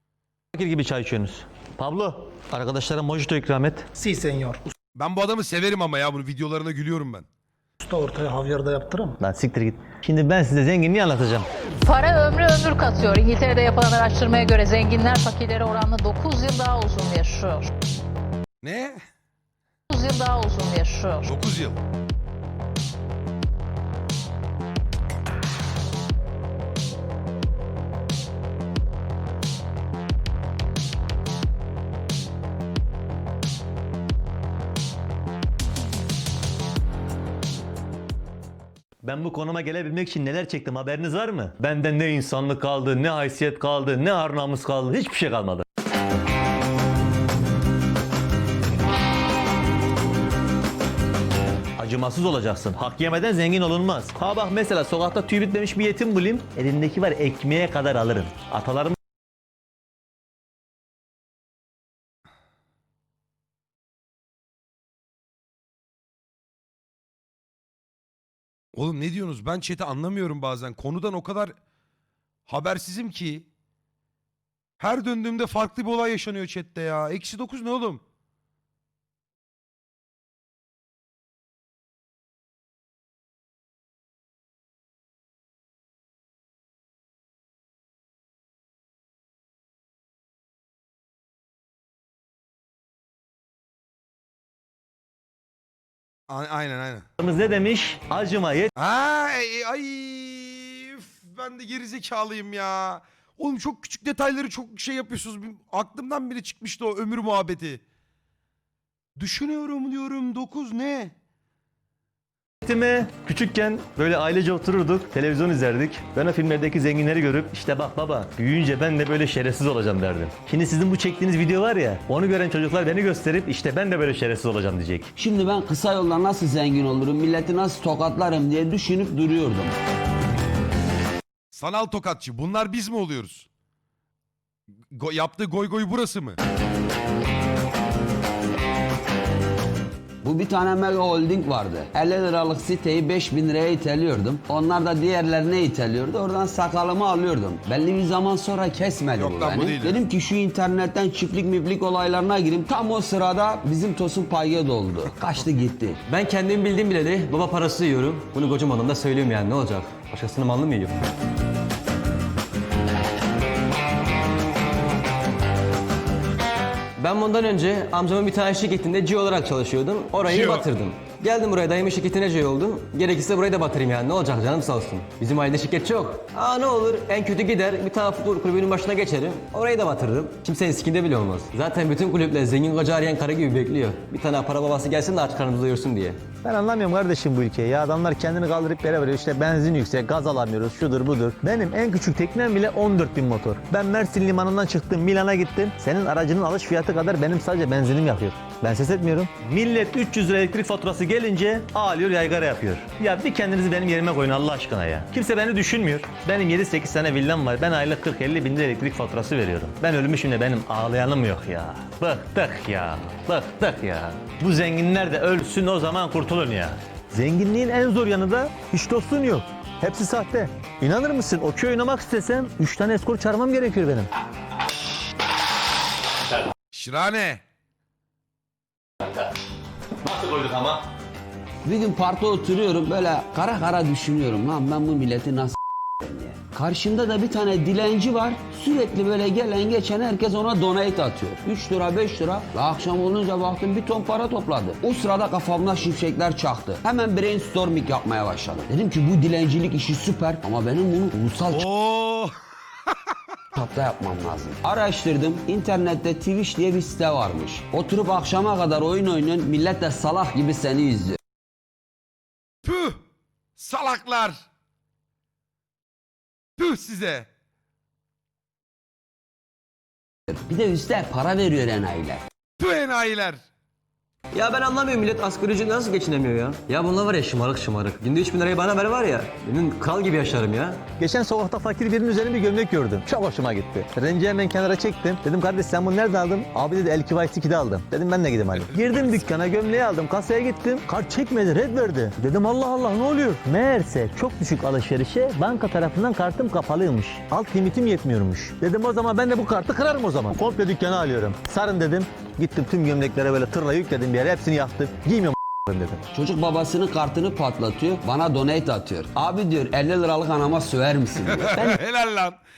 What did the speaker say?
Fakir gibi çay içiyorsunuz. Pablo, arkadaşlara mojito ikram et. Si senyor. Ben bu adamı severim ama ya bunu videolarına gülüyorum ben. Usta ortaya havyarda yaptırım. Lan siktir git. Şimdi ben size zenginliği anlatacağım. Para ömrü ömür katıyor. İngiltere'de yapılan araştırmaya göre zenginler fakirlere oranla 9 yıl daha uzun yaşıyor. Ne? 9 yıl daha uzun yaşıyor. 9 yıl. Ben bu konuma gelebilmek için neler çektim haberiniz var mı? Benden ne insanlık kaldı, ne haysiyet kaldı, ne ar namus kaldı, hiçbir şey kalmadı. Acımasız olacaksın. Hak yemeden zengin olunmaz. Ha bak mesela sokakta tüy bitmemiş bir yetim bulayım. Elindeki var ekmeğe kadar alırım. Atalarım Oğlum ne diyorsunuz? Ben chat'i anlamıyorum bazen. Konudan o kadar habersizim ki. Her döndüğümde farklı bir olay yaşanıyor chatte ya. Eksi 9 ne oğlum? A- Aynen aynen. ne demiş? Acıma yet Ay, ay üf, ben de gerizekalıyım ya. Oğlum çok küçük detayları çok şey yapıyorsunuz. Bir- Aklımdan bile çıkmıştı o ömür muhabbeti. Düşünüyorum diyorum 9 ne? Yetime küçükken böyle ailece otururduk, televizyon izlerdik. Ben o filmlerdeki zenginleri görüp işte bak baba büyüyünce ben de böyle şerefsiz olacağım derdim. Şimdi sizin bu çektiğiniz video var ya onu gören çocuklar beni gösterip işte ben de böyle şerefsiz olacağım diyecek. Şimdi ben kısa yolla nasıl zengin olurum, milleti nasıl tokatlarım diye düşünüp duruyordum. Sanal tokatçı. Bunlar biz mi oluyoruz? Go- yaptığı goy goy burası mı? Bu bir tane mega holding vardı. 50 liralık siteyi 5000 liraya iteliyordum. Onlar da diğerlerine iteliyordu. Oradan sakalımı alıyordum. Belli bir zaman sonra kesmedi Yok bu lan bu beni. değil. Dedim ki şu internetten çiftlik miplik olaylarına gireyim. Tam o sırada bizim Tosun Payge doldu. Kaçtı gitti. Ben kendim bildiğim bileli baba parası yiyorum. Bunu kocamanım da söylüyorum yani ne olacak? Başkasının malını mı yiyorum? Ben bundan önce amcamın bir tane şirketinde C olarak çalışıyordum. Orayı Geo. batırdım. Geldim buraya dayımın şirketine C oldum. Gerekirse burayı da batırayım yani ne olacak canım sağ olsun. Bizim ailede şirket çok. Aa ne olur en kötü gider bir tane futbol kulübünün başına geçerim. Orayı da batırırım. Kimsenin sikinde bile olmaz. Zaten bütün kulüpler zengin koca arayan karı gibi bekliyor. Bir tane para babası gelsin de aç karnımızı doyursun diye. Ben anlamıyorum kardeşim bu ülkeyi ya. Adamlar kendini kaldırıp yere veriyor. İşte benzin yüksek, gaz alamıyoruz, şudur budur. Benim en küçük teknem bile 14 bin motor. Ben Mersin limanından çıktım, Milan'a gittim. Senin aracının alış fiyatı kadar benim sadece benzinim yakıyor. Ben ses etmiyorum. Millet 300 lira elektrik faturası gelince ağlıyor yaygara yapıyor. Ya bir kendinizi benim yerime koyun Allah aşkına ya. Kimse beni düşünmüyor. Benim 7-8 tane villam var. Ben aylık 40-50 bin lira elektrik faturası veriyorum. Ben ölmüşüm de benim ağlayanım yok ya. Bıktık ya. Bıktık ya. Bu zenginler de ölsün o zaman kurtulun ya. Zenginliğin en zor yanı da hiç dostun yok. Hepsi sahte. İnanır mısın okey oynamak istesem 3 tane eskor çağırmam gerekiyor benim. Şirane. Nasıl koyduk ama? Bir gün parkta oturuyorum böyle kara kara düşünüyorum lan ben bu milleti nasıl. Karşımda da bir tane dilenci var. Sürekli böyle gelen geçen herkes ona donate atıyor. 3 lira 5 lira. Ve akşam olunca baktım bir ton para topladı. O sırada kafamda şimşekler çaktı. Hemen brainstorming yapmaya başladım. Dedim ki bu dilencilik işi süper ama benim bunu ulusal Oo. çapta yapmam lazım. Araştırdım. İnternette Twitch diye bir site varmış. Oturup akşama kadar oyun oynuyorsun. Millet de salak gibi seni izliyor. Püh. Salaklar. Püh size. Bir de üstte para veriyor enayiler. Püh enayiler. Ya ben anlamıyorum millet asgari ücretle nasıl geçinemiyor ya? Ya bunlar var ya şımarık şımarık. Günde 3 bin lirayı bana ver var ya. Benim kral gibi yaşarım ya. Geçen sokakta fakir birinin üzerine bir gömlek gördüm. Çok hoşuma gitti. Renci hemen kenara çektim. Dedim kardeş sen bunu nerede aldın? Abi dedi El Kivays 2'de aldım. Dedim ben de gideyim hadi. Girdim dükkana gömleği aldım. Kasaya gittim. Kart çekmedi red verdi. Dedim Allah Allah ne oluyor? Meğerse çok düşük alışverişe banka tarafından kartım kapalıymış. Alt limitim yetmiyormuş. Dedim o zaman ben de bu kartı kırarım o zaman. Komple dükkanı alıyorum. Sarın dedim. Gittim tüm gömleklere böyle tırla yükledim bir yere. Hepsini yaktım. Giymiyorum dedim. Çocuk babasının kartını patlatıyor. Bana donate atıyor. Abi diyor 50 liralık anama söver misin diyor. Ben Helal lan.